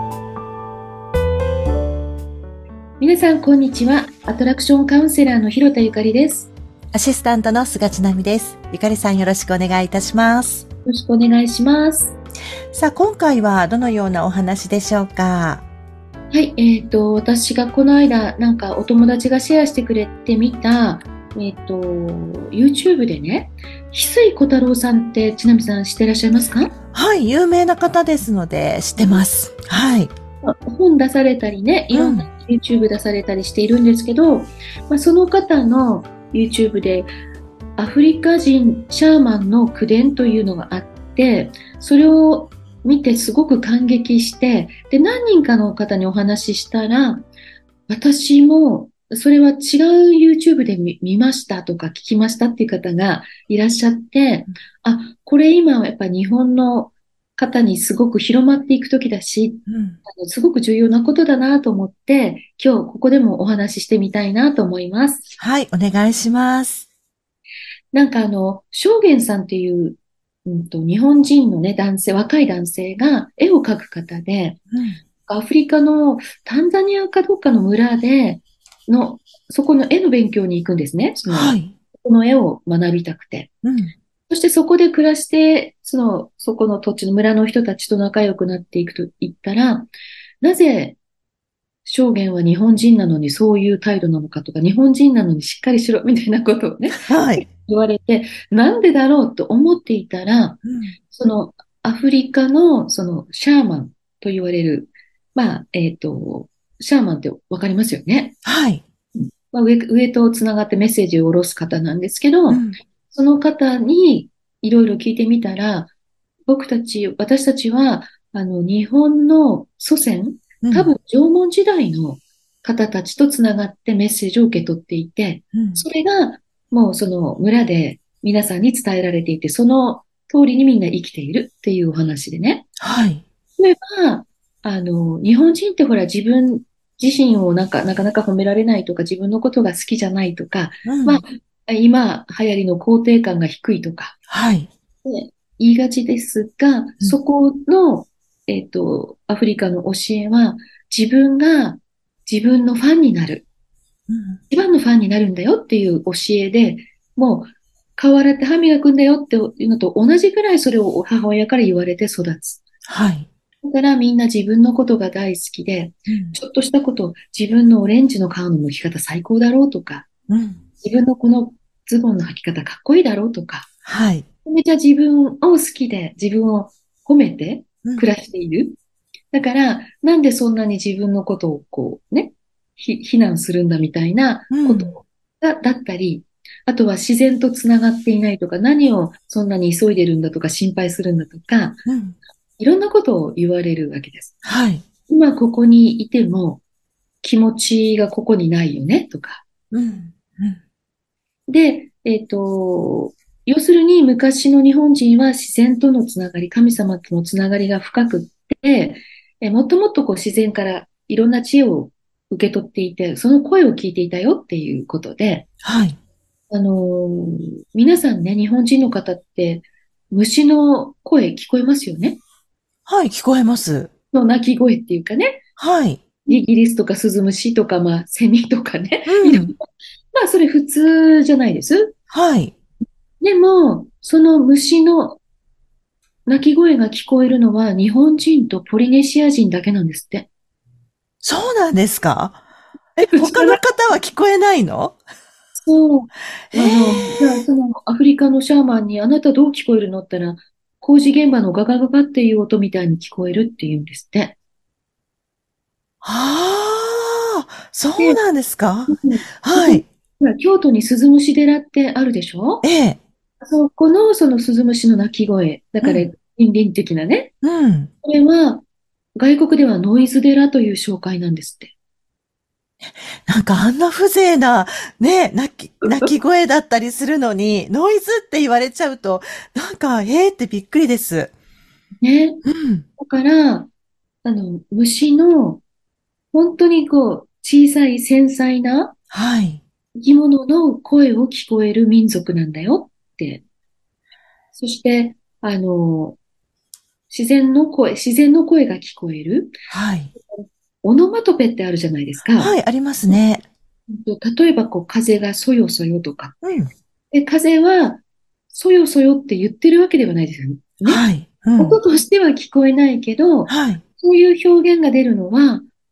皆さんこんにちは。アトラクションカウンセラーの広田ゆかりです。アシスタントの菅千奈美です。ゆかりさんよろしくお願いいたします。よろしくお願いします。さあ今回はどのようなお話でしょうか？はいえっ、ー、と私がこの間なんかお友達がシェアしてくれてみたえっ、ー、と YouTube でね翡翠小太郎さんってちなみさん知ってらっしゃいますか？はい有名な方ですので知ってます。はい。本出されたりねいろんな YouTube 出されたりしているんですけど、うん、まあ、その方の YouTube でアフリカ人シャーマンの口伝というのがあってそれを見てすごく感激してで何人かの方にお話ししたら私もそれは違う YouTube で見ましたとか聞きましたっていう方がいらっしゃって、あ、これ今はやっぱ日本の方にすごく広まっていく時だし、うん、あのすごく重要なことだなと思って、今日ここでもお話ししてみたいなと思います。はい、お願いします。なんかあの、正元さんっていう、うんと、日本人のね、男性、若い男性が絵を描く方で、うん、アフリカのタンザニアかどっかの村で、の、そこの絵の勉強に行くんですね。その、はい、この絵を学びたくて。うん、そしてそこで暮らして、その、そこの土地の村の人たちと仲良くなっていくと言ったら、なぜ、証言は日本人なのにそういう態度なのかとか、日本人なのにしっかりしろみたいなことをね、はい、言われて、なんでだろうと思っていたら、うん、そのアフリカのそのシャーマンと言われる、まあ、えっ、ー、と、シャーマンってわかりますよね？はい。まあ、上上と繋がってメッセージを下ろす方なんですけど、うん、その方にいろいろ聞いてみたら、僕たち、私たちは、あの、日本の祖先、多分縄文時代の方たちと繋がってメッセージを受け取っていて、うん、それがもうその村で皆さんに伝えられていて、その通りにみんな生きているっていうお話でね。はい。例えば、あの、日本人ってほら自分自身をなんか、なかなか褒められないとか、自分のことが好きじゃないとか、うん、まあ、今流行りの肯定感が低いとか、はい。言いがちですが、うん、そこの、えっ、ー、と、アフリカの教えは、自分が自分のファンになる。うん、一番のファンになるんだよっていう教えで、もう、顔洗って歯磨くんだよっていうのと同じぐらいそれを母親から言われて育つ。はい。だからみんな自分のことが大好きで、うん、ちょっとしたこと、自分のオレンジの皮の剥き方最高だろうとか、うん、自分のこのズボンの履き方かっこいいだろうとか、はい。めちゃ自分を好きで自分を褒めて暮らしている。うん、だから、なんでそんなに自分のことをこうね、非難するんだみたいなことが、だったり、あとは自然と繋がっていないとか、何をそんなに急いでるんだとか心配するんだとか、うん、いろんなことを言われるわけです。はい。今ここにいても気持ちがここにないよねとか。うん。うん、で、えっ、ー、と、要するに昔の日本人は自然とのつながり、神様とのつながりが深くって、えもっともっとこう自然からいろんな知恵を受け取っていて、その声を聞いていたよっていうことで、はい。あのー、皆さんね、日本人の方って虫の声聞こえますよね？はい、聞こえます。の鳴き声っていうかね。はい。イギリスとかスズムシとか、まあ、セミとかね。うん、まあ、それ普通じゃないです。はい。でも、その虫の鳴き声が聞こえるのは日本人とポリネシア人だけなんですって。そうなんですか？え、他の方は聞こえないの？そう。あの、じゃあそのアフリカのシャーマンにあなたどう聞こえるのったら、工事現場のガガガガっていう音みたいに聞こえるっていうんですって。はあ、そうなんですか？はい。京都に鈴虫寺ってあるでしょ？ええ。そこのその鈴虫の鳴き声。だから、倫理的なね。うん。これは、外国ではノイズ寺という紹介なんですって。なんかあんな風情な、ね、泣き、泣き声だったりするのに、ノイズって言われちゃうと、なんか、ええー、ってびっくりです。ね。うん。だから、あの、虫の、本当にこう、小さい繊細な、はい。生き物の声を聞こえる民族なんだよっ。そして、あの、自然の声、自然の声が聞こえる。はい。オノマトペってあるじゃないですか。はい、ありますね。例えば、こう、風がそよそよとか。うん。で、風は、そよそよって言ってるわけではないですよね。はい。うん。音としては聞こえないけど、はい。そういう表現が出るのは、